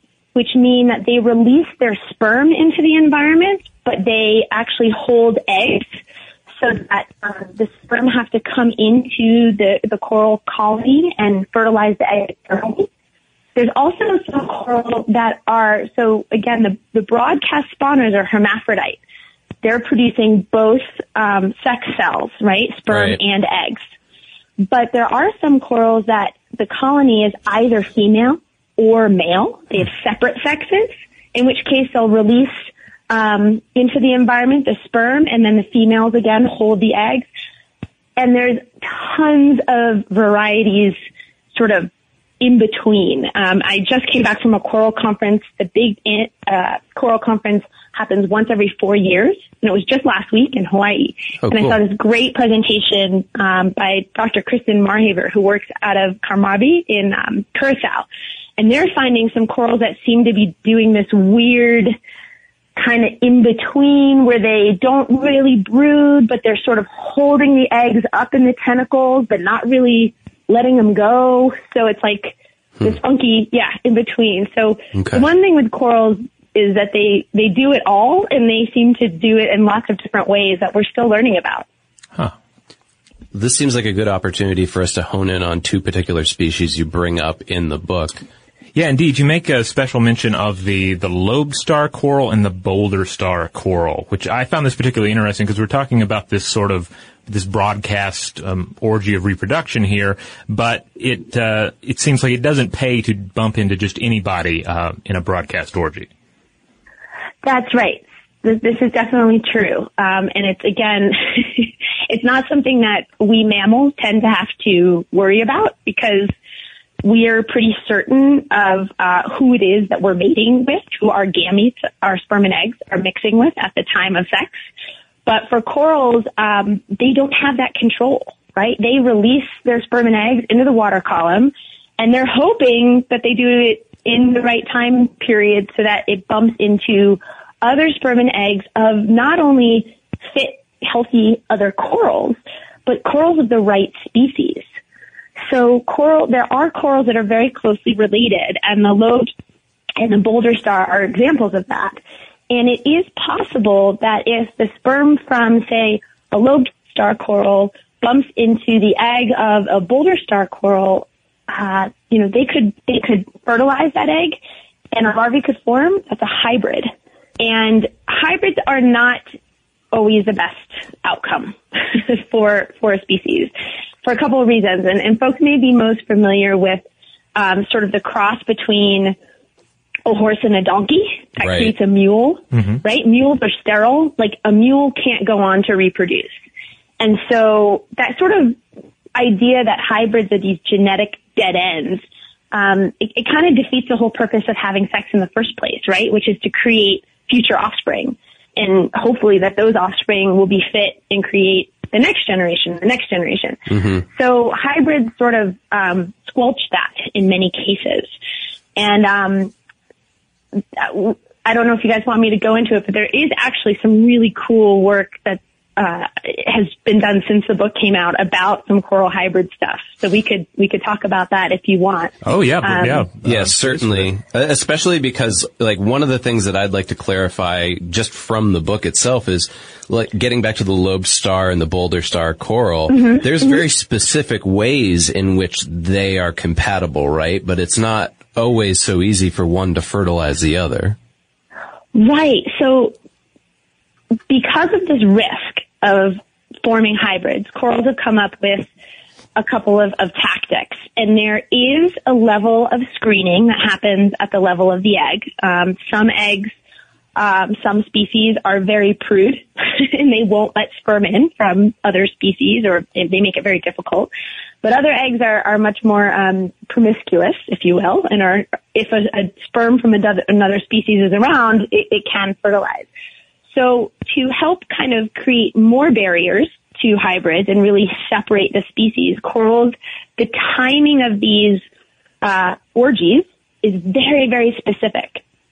which mean that they release their sperm into the environment, but they actually hold eggs so that um, the sperm have to come into the, the coral colony and fertilize the egg. There's also some coral that are, so again, the, the broadcast spawners are hermaphrodite. They're producing both um, sex cells, right, sperm right. and eggs. But there are some corals that the colony is either female or male. They have separate sexes, in which case they'll release um, into the environment, the sperm, and then the females again hold the eggs. And there's tons of varieties sort of in between. Um, I just came back from a coral conference. The big uh, coral conference happens once every four years, and it was just last week in Hawaii. Oh, and cool. I saw this great presentation um, by Dr. Kristen Marhaver, who works out of CARMABI in um, Curacao. And they're finding some corals that seem to be doing this weird kind of in between where they don't really brood, but they're sort of holding the eggs up in the tentacles, but not really letting them go. So it's like this funky, yeah, in between. So Okay. the one thing with corals is that they, they do it all and they seem to do it in lots of different ways that we're still learning about. This seems like a good opportunity for us to hone in on two particular species you bring up in the book. Yeah, indeed. You make a special mention of the, the lobe star coral and the boulder star coral, which I found this particularly interesting because we're talking about this sort of this broadcast um, orgy of reproduction here, but it uh, it seems like it doesn't pay to bump into just anybody uh, in a broadcast orgy. That's right. This, is definitely true. Um, and it's again, it's not something that we mammals tend to have to worry about because we are pretty certain of uh, who it is that we're mating with, who our gametes, our sperm and eggs, are mixing with at the time of sex. But for corals, um, they don't have that control, right? They release their sperm and eggs into the water column, and they're hoping that they do it in the right time period so that it bumps into other sperm and eggs of not only fit, healthy other corals, but corals of the right species. So coral, there are corals that are very closely related, and the lobes and the boulder star are examples of that. And it is possible that if the sperm from, say, a lobed star coral bumps into the egg of a boulder star coral, uh, you know, they could they could fertilize that egg, and a larvae could form. That's a hybrid, and hybrids are not always the best outcome for for a species for a couple of reasons. And, and folks may be most familiar with um, sort of the cross between a horse and a donkey that Right. creates a mule, right? Mules are sterile. Like a mule can't go on to reproduce. And so that sort of idea that hybrids are these genetic dead ends, um, it, it kind of defeats the whole purpose of having sex in the first place, right? Which is to create future offspring. And hopefully that those offspring will be fit and create the next generation, the next generation. So hybrids sort of um, squelch that in many cases. And um, I don't know if you guys want me to go into it, but there is actually some really cool work that uh, has been done since the book came out about some coral hybrid stuff. So we could we could talk about that if you want. Oh yeah, Um, yeah, Yes, certainly. Uh, Especially because, like, one of the things that I'd like to clarify just from the book itself is, like, getting back to the lobe star and the boulder star coral, there's very specific ways in which they are compatible, right? But it's not always so easy for one to fertilize the other. Right. So because of this risk of forming hybrids, corals have come up with a couple of, of tactics. And there is a level of screening that happens at the level of the egg. Um, some eggs, um, some species are very prude and they won't let sperm in from other species or they make it very difficult. But other eggs are, are much more um, promiscuous, if you will, and are if a, a sperm from another, another species is around, it, it can fertilize. So to help kind of create more barriers to hybrids and really separate the species, corals, the timing of these uh, orgies is very, very specific.